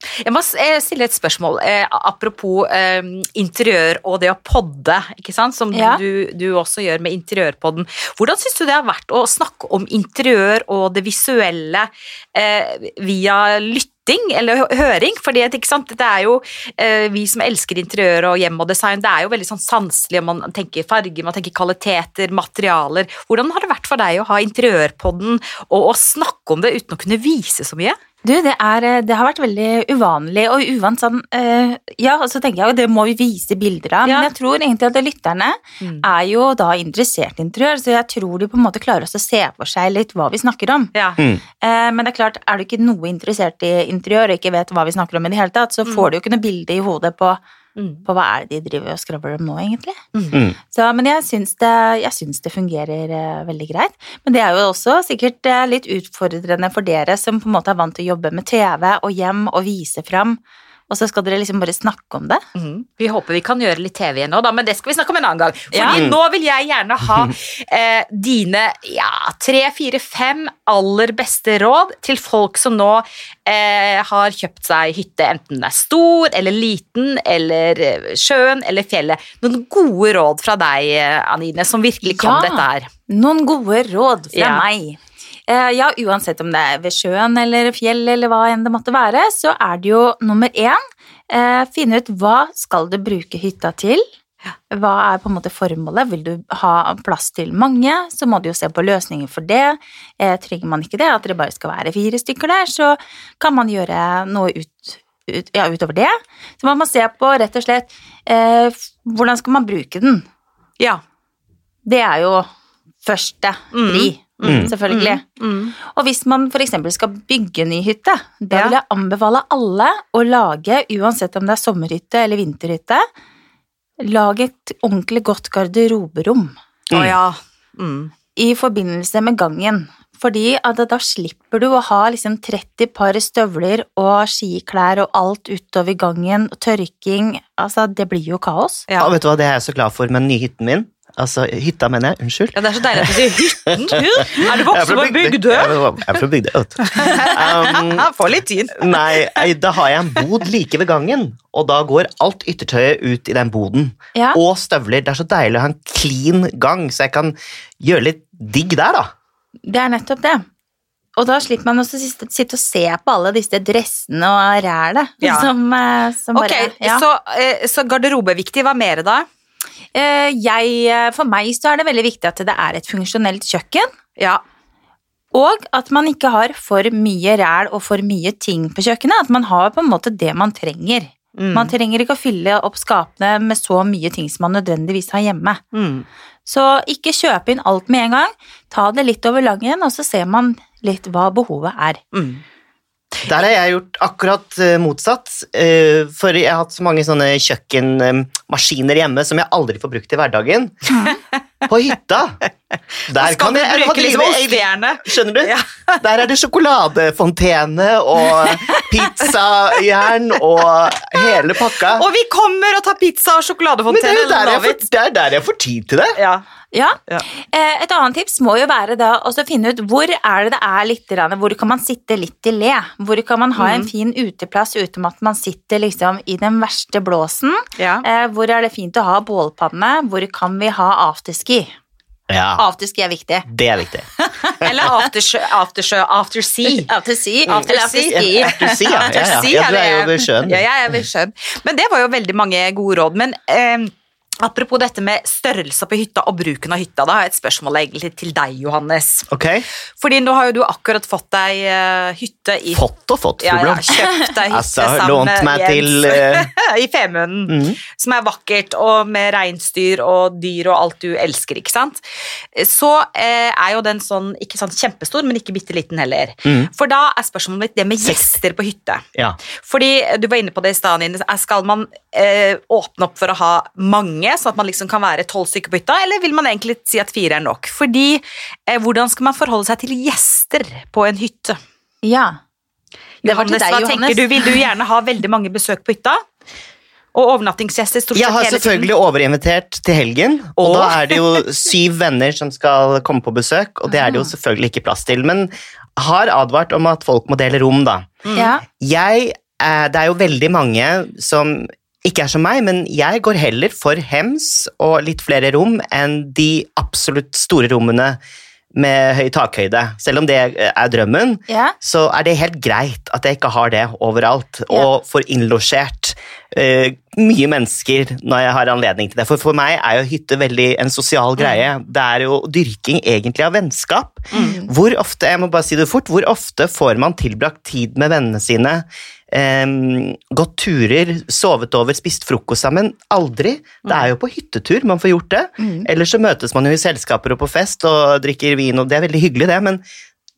Jeg må eh, stille et spørsmål. Eh, apropos eh, interiør og det å podde, ikke sant? som Ja. du, du også gjør med Interiørpodden. Hvordan syns du det har vært å snakke om interiør og det visuelle eh, via lytting eller høring? For? Dette er jo eh, vi som elsker interiør og hjem og design, det er jo veldig sånn sanselig, man tenker farger, man tenker kvaliteter, materialer. Hvordan har det vært for deg å ha Interiørpodden og å snakke om det uten å kunne vise så mye? Du, det, er, eh, det har vært veldig uvanlig, og uvant sånn eh, Ja, og så tenker jeg jo det må vi vise bilder av, Ja. men jeg tror egentlig at lytterne Mm. er jo da interessert i interiør, så jeg tror de på en måte klarer også å se for seg litt hva vi snakker om. Ja. Mm. Eh, men det er klart, er du ikke noe interessert i interiør og ikke vet hva vi snakker om i det hele tatt, så Mm. får du jo ikke noe bilde i hodet på, Mm. på hva er det de driver og skravler om nå, egentlig. Mm. Så, men jeg syns, det, jeg syns det fungerer eh, veldig greit. Men det er jo også sikkert eh, litt utfordrende for dere som på en måte er vant til å jobbe med TV og hjem og vise fram, og så skal dere liksom bare snakke om det. Mm. Vi håper vi kan gjøre litt TV igjen nå, da, men det skal vi snakke om en annen gang. Fordi Ja. nå vil jeg gjerne ha eh, dine ja, tre, fire, fem aller beste råd til folk som nå eh, har kjøpt seg hytte, enten den er stor eller liten, eller eh, sjøen eller fjellet. Noen gode råd fra deg, eh, Anine, som virkelig kan Ja. dette her. Noen gode råd fra meg. Eh, ja, uansett om det er ved sjøen eller fjell eller hva enn det måtte være, så er det jo nummer én eh, finne ut hva skal du bruke hytta til. Hva er på en måte formålet? Vil du ha plass til mange, så må du jo se på løsninger for det. Eh, trenger man ikke det, at det bare skal være fire stykker der, så kan man gjøre noe ut, ut, ja, utover det. Så man må se på rett og slett eh, hvordan skal man bruke den. Ja. Det er jo første Mm. pri, Mm. Selvfølgelig. Mm. Og hvis man f.eks. skal bygge ny hytte, da Ja. vil jeg anbefale alle å lage, uansett om det er sommerhytte eller vinterhytte, lag et ordentlig godt garderoberom Å Mm. ja. Mm. i forbindelse med gangen. Fordi at da slipper du å ha liksom 30 par støvler og skiklær og alt utover gangen, og tørking Altså, det blir jo kaos. Ja. Og vet du hva, det er jeg så glad for med den nye hytten min. Altså, hytta, mener jeg. Unnskyld. ja, det er så deilig at du sier hytten. Er du opp på Bygdø? Jeg er fra Bygdøy, vet du. Um, Få litt tid. nei, da har jeg en bod like ved gangen, og da går alt yttertøyet ut i den boden. Ja. Og støvler. Det er så deilig å ha en clean gang, så jeg kan gjøre litt digg der, da. Det er nettopp det. Og da slipper man også sitte sitte og se på alle disse dressene og rælet Ja. som, eh, som Ok, okay, ja. så, eh, så garderobe er viktig. Hva mer da? Eh, jeg, eh, For meg så er det veldig viktig at det er et funksjonelt kjøkken. Ja. Og at man ikke har for mye ræl og for mye ting på kjøkkenet. At man har på en måte det man trenger. Mm. Man trenger ikke å fylle opp skapene med så mye ting som man nødvendigvis har hjemme. Mm. Så ikke kjøpe inn alt med en gang. Ta det litt over langen, og så ser man litt hva behovet er. Mm. Der har jeg gjort akkurat eh, motsatt, eh, for jeg har hatt så mange sånne kjøkkenmaskiner hjemme som jeg aldri får brukt i hverdagen. På hytta! Der kan jeg, jeg- liksom jeg-? Skjønner du? Der er det sjokoladefontene og pizzajern og hele pakka. Og vi kommer og tar pizza og Men det er, jo der jeg får, det er der jeg får tid til det. Ja. Ja. Ja. Eh, Et annet tips må jo være da å finne ut hvor er det det er litt Hvor kan man sitte litt i le? Hvor kan man ha en Mhm. fin uteplass uten at man sitter liksom i den verste blåsen? Ja. Eh, Hvor er det fint å ha bålpanne? Hvor kan vi ha afterski? Ja, Afterski er viktig. det er viktig. Eller aftersjø, aftersjø, aftersea. Afterski. Afterski. Afterski. Ja, ja. Du er jo ved sjøen. Ja, jeg er ved sjøen. Men det var jo veldig mange gode råd. Men eh, apropos dette med størrelse på hytta og bruken av hytta, da har jeg et spørsmål egentlig til deg, Johannes. Ok, Fordi nå har jo du akkurat fått deg uh, hytte i Fått og fått, ja, ja, kjøpt deg hytte Altså, sammen lånt med Jens. til uh... I Femunden, mm. som er vakkert, og med reinsdyr og dyr og alt du elsker, ikke sant? Så uh, er jo den sånn, ikke sånn kjempestor, men ikke bitte liten heller. Mm. For da er spørsmålet mitt det med gjester på hytte. Ja. Fordi du var inne på det i stad, Nine, skal man åpne opp for å ha mange, sånn at man liksom kan være tolv stykker på hytta, eller vil man egentlig si at fire er nok? Fordi eh, hvordan skal man forholde seg til gjester på en hytte? Ja. Det var til deg, hva Johannes. tenker du? Vil du gjerne ha veldig mange besøk på hytta? Og overnattingsgjester stort sett hele tiden. Jeg har selvfølgelig overinvitert til helgen, og Åh. da er det jo syv venner som skal komme på besøk, og det er det jo Ah. selvfølgelig ikke plass til, men har advart om at folk må dele rom, da. Ja. Jeg, eh, det er jo veldig mange som ikke er som meg, men jeg går heller for hems og litt flere rom enn de absolutt store rommene med høy takhøyde. Selv om det er drømmen, ja. så er det helt greit at jeg ikke har det overalt, Ja. og får innlosjert uh, mye mennesker når jeg har anledning til det. For for meg er jo hytte veldig en sosial greie. Det er jo dyrking egentlig av vennskap. Mm. Hvor ofte, jeg må bare si det fort, hvor ofte får man tilbrakt tid med vennene sine, em, gått turer, sovet over, spist frokost sammen? Aldri. Det er jo på hyttetur man får gjort det. Mm. Ellers så møtes man jo i selskaper og på fest og drikker vin, og det er veldig hyggelig det, men